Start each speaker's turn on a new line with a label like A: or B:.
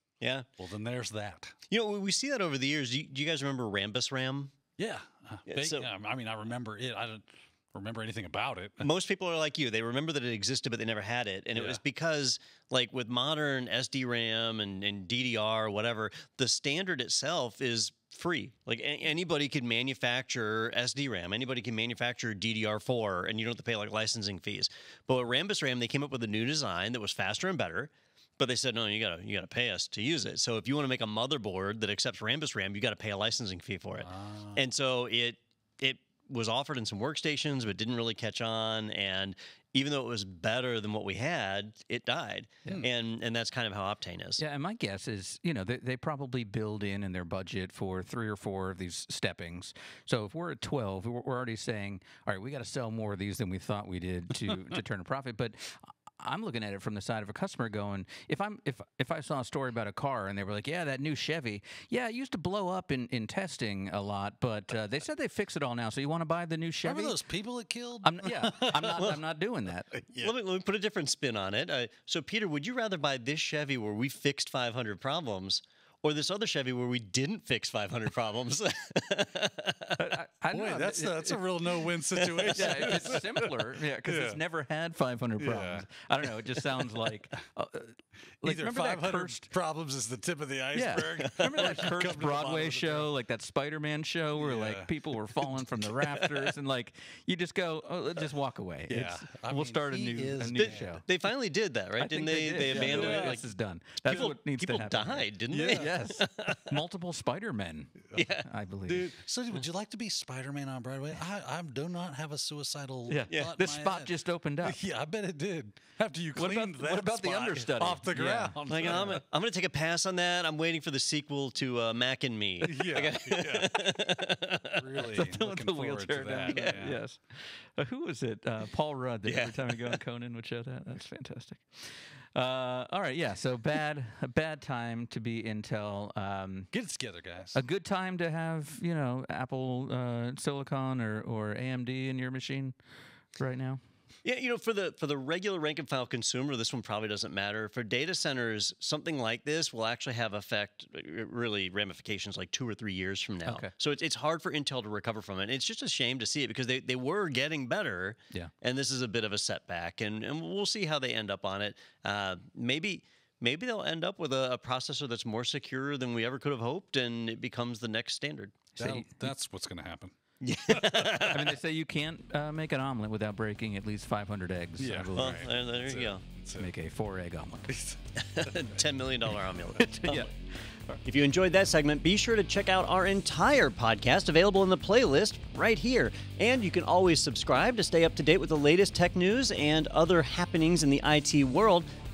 A: Yeah.
B: Well, then there's that.
A: You know, we- we see that over the years. Do you, do you guys remember Rambus RAM?
B: Yeah. Uh,
A: Yeah,
B: they-
A: so-
B: yeah, I mean, I remember it. I don't remember anything about it.
A: Most people are like you. They remember that it existed, but they never had it. And it was because, like, with modern SDRAM and, and DDR or whatever, the standard itself is free. Like, anybody can manufacture SDRAM, anybody can manufacture DDR4, and you don't have to pay, like, licensing fees. But with Rambus RAM, they came up with a new design that was faster and better. But they said no, you gotta you gotta pay us to use it. So if you want to make a motherboard that accepts Rambus RAM, you got to pay a licensing fee for it.
B: Ah.
A: And so it it was offered in some workstations, but didn't really catch on. And even though it was better than what we had, it died. And and that's kind of how Optane is.
C: Yeah, and my guess is, you know, they, they probably build in in their budget for three or four of these steppings. So if we're at 12, we're, we're already saying, all right, we got to sell more of these than we thought we did to, to turn a profit. But I'm looking at it from the side of a customer going, if I'm if if I saw a story about a car and they were like, yeah, that new Chevy, yeah, it used to blow up in, in testing a lot, but uh, they said they fix it all now. So you want to buy the new Chevy?
B: Remember those people it killed?
C: I'm, yeah, I'm not. I'm not doing that.
A: Let, me, let me put a different spin on it. Uh, so, Peter, would you rather buy this Chevy where we fixed 500 problems or this other Chevy where we didn't fix 500 problems?
C: I, I
B: Boy,
C: know.
B: that's
C: It-
B: that's a real no-win situation.
C: Yeah, if it's simpler, yeah, because
B: Yeah.
C: it's never had 500
B: Yeah.
C: problems. I don't know. It just sounds like, uh, uh, like
B: Either
C: remember
B: 500
C: cursed.
B: problems is the tip of the
C: Yeah,
B: iceberg.
C: remember that
B: Or you
C: cursed
B: the bottom of
C: Broadway show, like that Spider-Man show, where
B: Yeah.
C: like people were falling from the rafters, and like you just go, oh, just walk away.
B: Yeah.
C: It's- we'll
B: mean,
C: start a new a new
B: dead.
C: show.
A: they finally did that, right?
C: I
A: Didn't
C: think
A: they?
C: did.
A: They
C: Yeah,
A: abandoned it. Like,
C: this is done. That's
A: people
C: what needs to happen.
A: People died, didn't
B: Yeah.
A: they?
C: Yes, multiple Spider-Men. Yeah, I believe.
B: Dude, so would you like to be Spider-Man on Broadway? I, I do not have a suicidal.
C: Yeah,
A: Yeah.
B: thought
C: the
B: in
C: spot
B: head.
C: just opened up.
B: Yeah, I bet it did. After you
C: What
B: cleaned
C: about-
B: that
C: what about the
B: spot
C: understudy?
B: off the
C: Yeah.
B: ground.
A: Like I'm, I'm going to take a pass on that. I'm waiting for the sequel to uh, Mac and Me.
B: yeah, yeah. really
C: The
B: looking
C: the
B: forward
C: wheelchair
B: to that.
C: Yeah, Yes. Uh, who was it? Uh, Paul Rudd. That
A: Yeah.
C: every time we go on Conan would show that. That's fantastic. Uh, all right. Yeah. So bad. A bad time to be Intel. Um,
B: Get it together, guys.
C: a good time to have you know Apple uh, Silicon or or AMD in your machine right now.
A: Yeah, you know, for the for the regular rank and file consumer, this one probably doesn't matter. For data centers, something like this will actually have effect, uh, really ramifications like two or three years from now.
C: Okay.
A: So it's it's hard for Intel to recover from it. It's just a shame to see it because they, they were getting better.
C: Yeah.
A: And this is a bit of a setback, and and we'll see how they end up on it. Uh, maybe. Maybe they'll end up with a, a processor that's more secure than we ever could have hoped, and it becomes the next standard.
B: That'll- that's what's going to happen.
C: I mean, they say you can't uh, make an omelet without breaking at least 500 eggs. I
B: Yeah.
C: believe,
A: Well,
B: Right.
A: there, there you
B: it.
A: go.
B: That's
C: to
B: it.
C: make a four-egg omelet.
A: Ten million dollar omelet.
C: yeah.
A: If you enjoyed that segment, be sure to check out our entire podcast available in the playlist right here. And you can always subscribe to stay up to date with the latest tech news and other happenings in the IT world.